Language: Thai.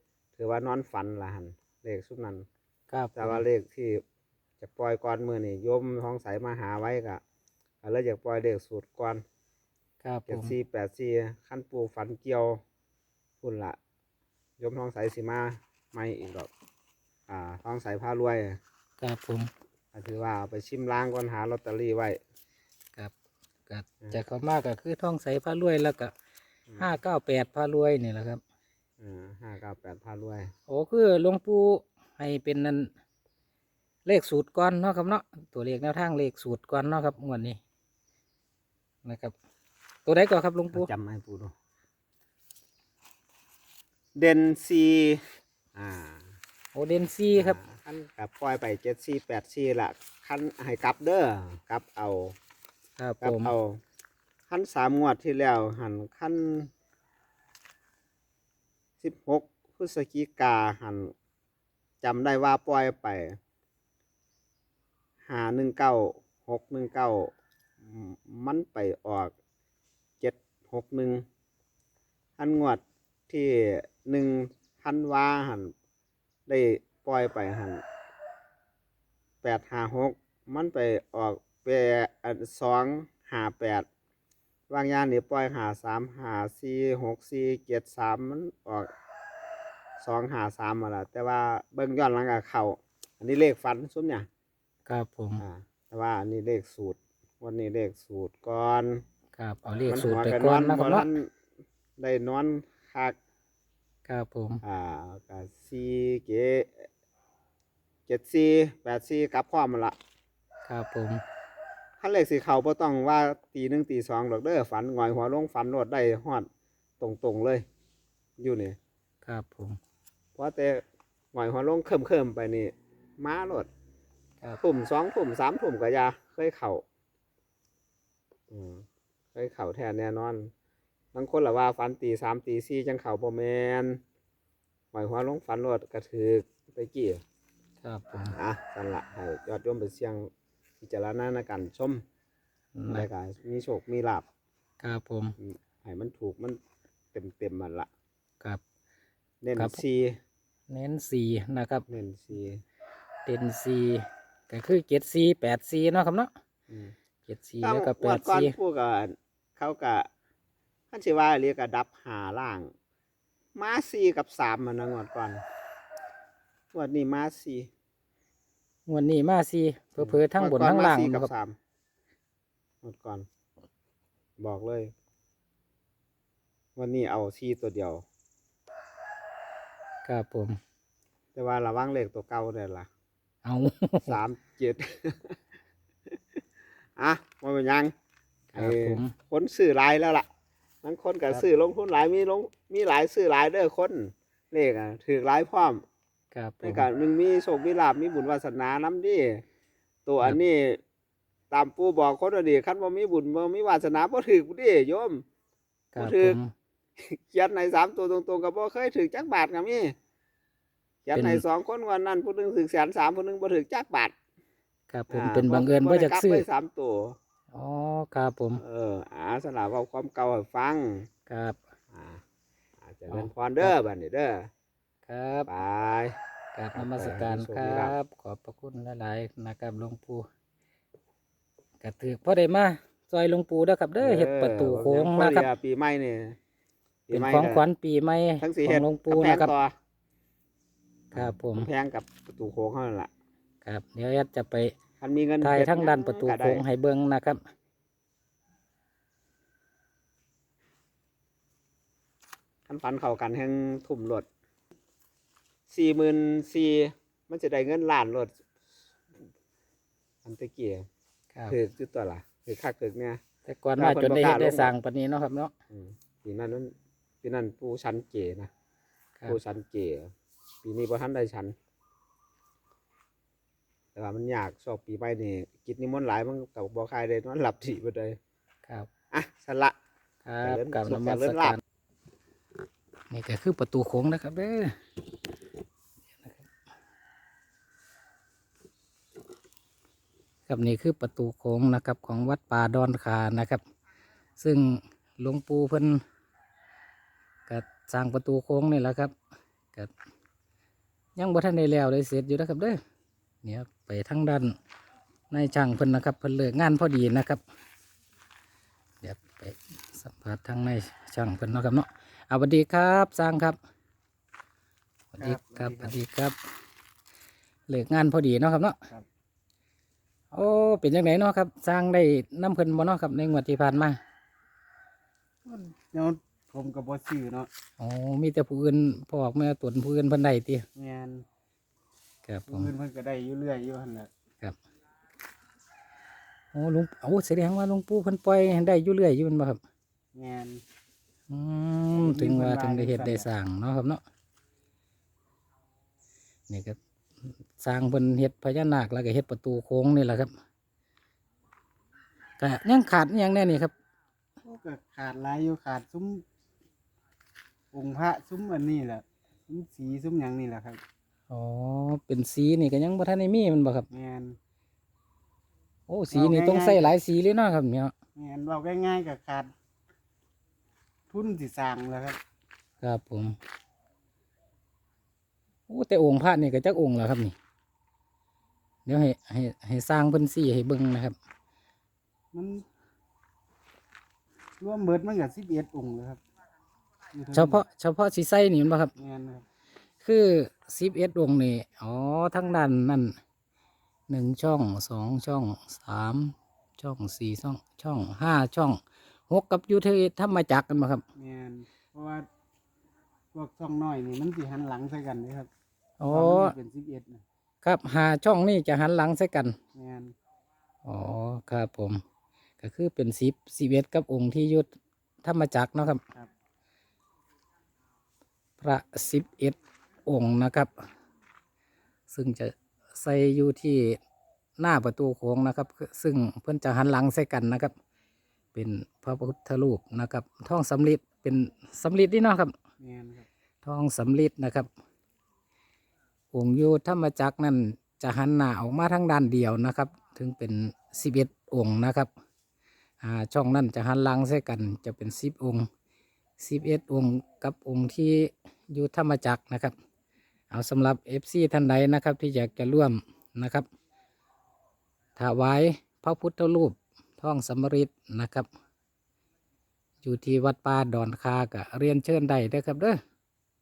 ถือว่านอนฝันละหันเลขสุดนั้น ครับผแต่มว่าเลขที่จะปล่อยก่อนมือนี่โยมท้องใสมาหาไว้กะก็เลยอยากปล่อยเลขสูตรก่อนครับผเจ็ดมสี่แปดสี่ขั้นปูฝันเกี่ยวพุ่นละโยมท้องใสสิมาไม่อีกดอก อ่าท้องใสผ้ารวยครับผม ก็ถือว่าเอาไปชิมล้างก่อนหาลอตเตอรี่ไว้ครับ ก็อืมจะเข้ามาก็คือท่องใสพระรวยแล้วก็ห้าเก้าแปดพระรวยนี่แหละครับอ่าห้าเก้าแปดผ้ารวย โอ้คือหลวงปู่ให้เป็นนั่นเลขสูตรก่อนเนาะครับเนาะตัวเลขแนวทางเลขสูตรก่อนเนาะครับงวดนี้นะครับ ตัวใดก่อนครับหลวงปู่จำให้ปูดูเด่นซีอ่าโอเดนซีครับอ่าขั้นกับปล่อยไปเจ็ดสี่แปดสี่ละขั้นให้กลับเด้อกลับเอา ครับกลัผบม เอาขั้นสามงวดที่แล้ว หันขั้นสิบหกพฤศจิกาหันจำได้ว่าปล่อยไปหาหนึ่งเก้าหกหนึ่งเก้ามันไปออกเจ็ดหกหนึ่งอันงวดที่หนึ่งพันวาหันได้ปล่อยไปหันแปดหาหกมันไปออก แปดสองหาแปดวางยานนี่ปล่อยหาสามหาสี่หกสี่เจ็ดสามมันออกสองหาสามมาละแต่ว่าเบิ่งย้อนหลังกับเขาอันนี้เลขฝันซุ้มเนี่ยครับผมอ่าแต่ว่าอันนี้เลขสูตร วันนี้เลขสูตรก่อนครับเอาเลขมันสูตรหัวไปกันก่อนนนะคบ่รับทัเนาะนได้นอนคักครับผมอ่าก็สี่เกเจ็ดสี่แปดสี่กลับพร้อมมันละครับผม ขั้นเลขสีเขาบ่ต้องว่าตีหนึ่งตีสองดอกเด้อฝันหงอยหัวลงฝันโลดได้ฮอดตรงๆเลย อยู่นี่ครับผมเพราะแต่หงอยหัวลงเคิมเคิมๆไปนี่ม้าโลดครับทุ่มสองทุ่มสามทุ่มก็อยาเคยเข่าอืมเคยเข่าแทนแน่นอนบางคนละว่าฝันตีสามตีสี่จังเข่าบ่แมนหงอยหัวลงฝันโลดกระถือไปกี่ครับผมอะสันละให้ยอดโยมไปเสียง พิจารณาในการชมนะรายการมีโชคมีลาบครับผมให้มันถูกมันเต็มเต็มๆมันละครับเน้นครับซีเน้นสี่นะครับเน้นซีเด่นสี่ก็คือเจ็ดสี่แปดสี่เนาะครับเนาะอืมเจ็ดสี่ต้องแล้วก็แปวัดดก่อนสี่พูดกับเขากับขั้นสิว่าเรียกกับดับหาล่างมาซีกับสามมันนะงวดก่อนงวดนี้มาซี งวดนี้มาสี่เพื่อเพื่อๆทั้งบนงวดก่อทั้งล่างมสี่นะกับครับสามงวดก่อน บอกเลย วันนี้เอาซีตัวเดียว ครับผม แต่ว่าระวังเลขตัวเก่าได้ล่ะ เอา สามเจ็ดอะมาเป็นหยังครับผมเออคนซื้อหลายแล้วล่ะทั้งคนกับครับ ซื้อลงทุนหลายมีลงมีหลายซื้อหลายเด้อคนเลขอะถือหลายพร้อม ครับผในมการหนึ่งมีโชคมีลาบมีบุญวาสนาน้ำดีตัวอันนี้ตามปู่บอกคนอดีตคันว่ามีบุญบ่มีวาสนาบ่ถือดิโยม ครับถืผอมเขียนในสามตัวตรงๆกับบ่เคยถือจักบาทกับมีเขียนเป็นในสองคนวันนั้นผู้หนึงถือแสนสามผู้หนึงบ่ถือจักบาทครับผมอ่าเป็นบังเอิญบ่ว่าได้จะกลับซื้อไปสามตัว อ๋อครับผมเอออาสลาเว่าความเก่าให้ฟัง ครับ อ่าอาจจะเล่นพรเด้อบัดนี้เด้อ ครับไปกราบครันบมัสการขอคให้รโชคดีครัับบขอบพระคุณหลายๆนะครับหลวงปู่กระถือพ่อได้มาซอยหลวงปู่นะครับเด้อเฮ็ดประตูโค้งเออนะครับพอดีอปีใหม่นี่ปีเป็นใหม่ของก็ขวัญปีใหม่ทั้งสี่ขอเฮ็งดหลวงปู่กำแพนะครับต่อครับผมกำแพงกับประตูโค้งเท่านั้นล่ะครับ เดี๋ยวแอดจะไปคันมีเงินถ่ายเฮ็ทั้งด้านประตูก็ไโค้งให้เบิ่งนะครับคันฝันเข้ากันแห่งทุ่มรถ สี่หมื่นสี่มันจะได้เงินล้านรถอันตะเกียครับถือจุดตัวล่ะถือคักถือเนี่ยแต่ก่อนครัมาบจนได้เพิ่นบ่กล้าเฮ็ดได้ลงสร้างปานนี้เนาะครับเนาะอืมปีนั้นนั้นปีนั้นปูชั้นเจนะครับปูชั้นเจปีนี้พอท่านได้ชั้นแต่ว่ามันยากชอบปีใหม่นี่กิจนิมนต์หลายมันกับบ่คายเลยนอนหลับถี่ไปเลยครับอะสันละครับเจริญกับสุนขมัเจริสญลาการภนี่ก็คือประตูโค้งนะครับเด้อ ครับนี่คือประตูโค้งนะครับของวัดป่าดอนคานะครับ ซึ่งหลวงปู่เพิ่นก็สร้างประตูโค้งนี่แหละครับก็ยังบ่ทันได้แล้วได้เสร็จอยู่นะครับเด้อเนี่ยไปทางด้านในช่างเพิ่นนะครับเพิ่นเลิกงานพอดีนะครับ เดี๋ยวไปสัมภาษณ์ทางในช่างเพิ่นเนาะครับเนาะเอาสวัสดีครับสร้างครับสวัสดีครับสวัสดีครับเลิกงานพอดีเนาะครับเนาะครับ โอ้เป็นยังไงเนาะครับ สร้างได้น้ำเพิ่นบ่เนาะครับในงวดที่ผ่านมาเดี๋ยวผมกับบอสื่อเนาะโอ้มีแต่ผู้อื่นพอออกมาตวนผู้อื่นเพิ่นได้ติงานครับผมเพื่อนเพิ่นก็ได้อยู่เรื่อยอยู่หั่นแหละโอ้หลุงโอ้แสดงว่าหลวงปู่เพิ่นปล่อยให้ได้อยู่เรื่อยอยู่แม่นบ่ครับ งาน อืมถึงว่าถึงได้เฮ็ดได้สร้างเนาะครับเนาะนี่ก็ สร้างเพิ่นเฮ็ดพญานาคแล้วก็เฮ็ดประตูโค้งนี่แหละครับก็ยังขาดอหยังแน่นี่ครับโอ้ก็ขาดหลายอยู่ขาดซุ้มองค์พระซุ้มอันนี้แหละซุ้มสีซุ้มหยังนี่แหละครับอ๋อเป็นสีนี่ก็ยังบ่ทันได้มีแมันบ่ครับงานโอ้สีนี่ต้องใส่หลายสีเลยเนาะครับเนี่ยงานเราง่ายๆกับขาด ทุนสิสร้างแล้วครับ ครับผม โอ้แต่องค์พระนี่ก็จักองค์แล้วครับนี่ เดี๋ยวให้ให้ให้สร้างเพิ่นสีให้เบิ่งนะครับ มันรวมเบิดมันกับสิบเอ็ดองค์เลยครับอยู่ทั้งเฉพาะเฉพาะสีใส่นี่แมันบ่ครับงานครับคือสิบเอ็ดองค์นี่อ๋อทั้งด้านนั่นหนึ่งช่องสองช่องสามช่องสี่ช่อง ช่องห้าช่องหกกับอยูเทธรรมจักรกันมาครับ แม่นเพราะว่าพวกช่องน้อยนี่มันสิหันหลังใส่กันเลยครับ อ๋อตนมันเป็นสิบเอ็ดนะครับหาช่องนี่จะหันหลังใส่กัน แม่นอ๋อครับผม ก็คือเป็นสิบสิบเอ็ดกับองค์ที่ยุทธธรรมจักรเนาะครับครับ พระสิบเอ็ดองค์นะครับ ซึ่งจะใส่อยู่ที่หน้าประตูโค้งนะครับ ซึ่งเพื่อนจะหันหลังใส่กันนะครับ เป็นพระพุทธรูปนะครับท่องสำริดเป็นสำริดนี่เนาะครับ แม่นครับ ทองสำริดนะครับ องค์อยูธรรมจักรนั่นจะหันหน้าออกมาทางด้านเดียวนะครับ ถึงเป็นสิบเอ็ดองค์นะครับช่องนั่นจะหันหลังใส่กันจะเป็นสิบองค์สิบเอ็ดองค์กับองค์ที่อยู่ธรรมจักรนะครับ เอาสำหรับเอฟซีท่านใดนะครับที่อยากจะร่วมนะครับถวายพระพุทธรูปท่องสำริดนะครับ อยู่ที่วัดป่าดอนคากะเรียนเชิญได้เด้อครับเด้อ